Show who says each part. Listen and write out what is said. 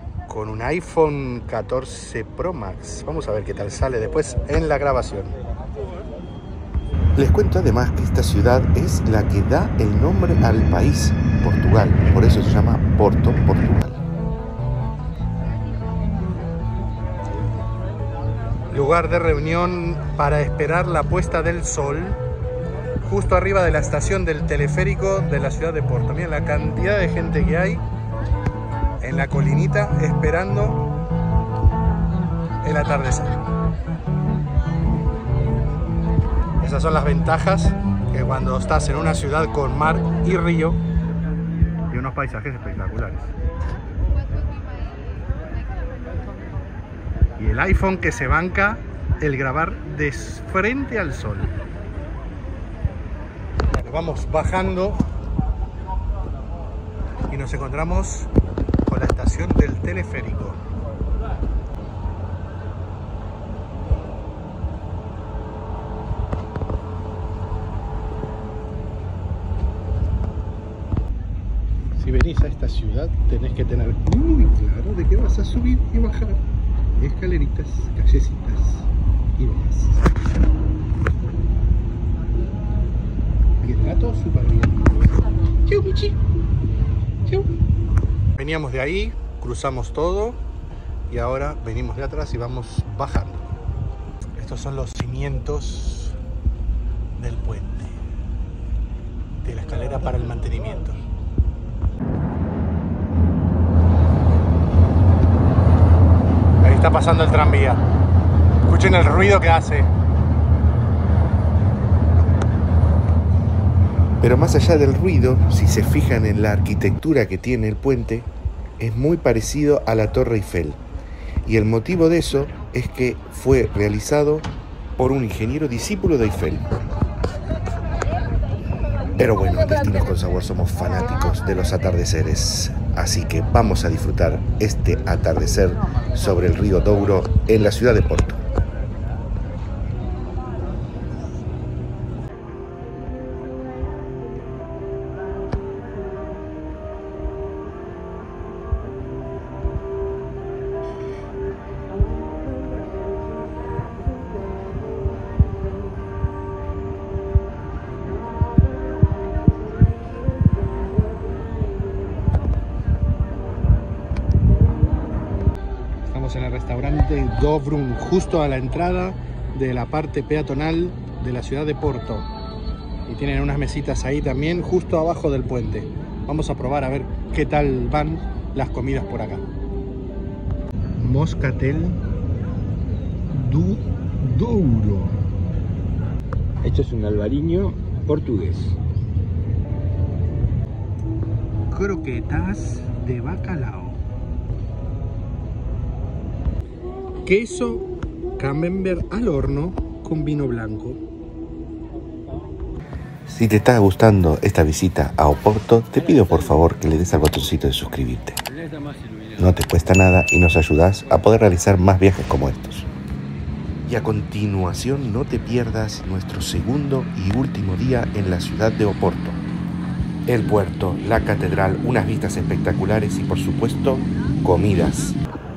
Speaker 1: con un iPhone 14 Pro Max. Vamos a ver qué tal sale después en la grabación.
Speaker 2: Les cuento además que esta ciudad es la que da el nombre al país, Portugal. Por eso se llama Porto, Portugal.
Speaker 1: Lugar de reunión para esperar la puesta del sol justo arriba de la estación del teleférico de la ciudad de Porto. Miren la cantidad de gente que hay en la colinita esperando el atardecer. Esas son las ventajas que cuando estás en una ciudad con mar y río y unos paisajes espectaculares. Y el iPhone que se banca el grabar de frente al sol. Vamos bajando y nos encontramos con la estación del teleférico. Si venís a esta ciudad tenés que tener muy claro de que vas a subir y bajar escaleritas, callecitas y demás. Y el gato súper bien. Chau, Michi. Veníamos de ahí, cruzamos todo y ahora venimos de atrás y vamos bajando. Estos son los cimientos del puente, de la escalera para el mantenimiento. Ahí está pasando el tranvía. Escuchen el ruido que hace.
Speaker 2: Pero más allá del ruido, si se fijan en la arquitectura que tiene el puente, es muy parecido a la Torre Eiffel. Y el motivo de eso es que fue realizado por un ingeniero discípulo de Eiffel. Pero bueno, en Destinos con Sabor somos fanáticos de los atardeceres. Así que vamos a disfrutar este atardecer sobre el río Douro en la ciudad de Porto.
Speaker 1: Restaurante Dobrun, justo a la entrada de la parte peatonal de la ciudad de Porto. Y tienen unas mesitas ahí también, justo abajo del puente. Vamos a probar a ver qué tal van las comidas por acá. Moscatel do Douro.
Speaker 3: Esto es un albariño portugués.
Speaker 1: Croquetas de bacalao. Queso camembert al horno con vino blanco.
Speaker 2: Si te está gustando esta visita a Oporto, te pido por favor que le des al botoncito de suscribirte. No te cuesta nada y nos ayudas a poder realizar más viajes como estos. Y a continuación no te pierdas nuestro segundo y último día en la ciudad de Oporto. El puerto, la catedral, unas vistas espectaculares y por supuesto comidas.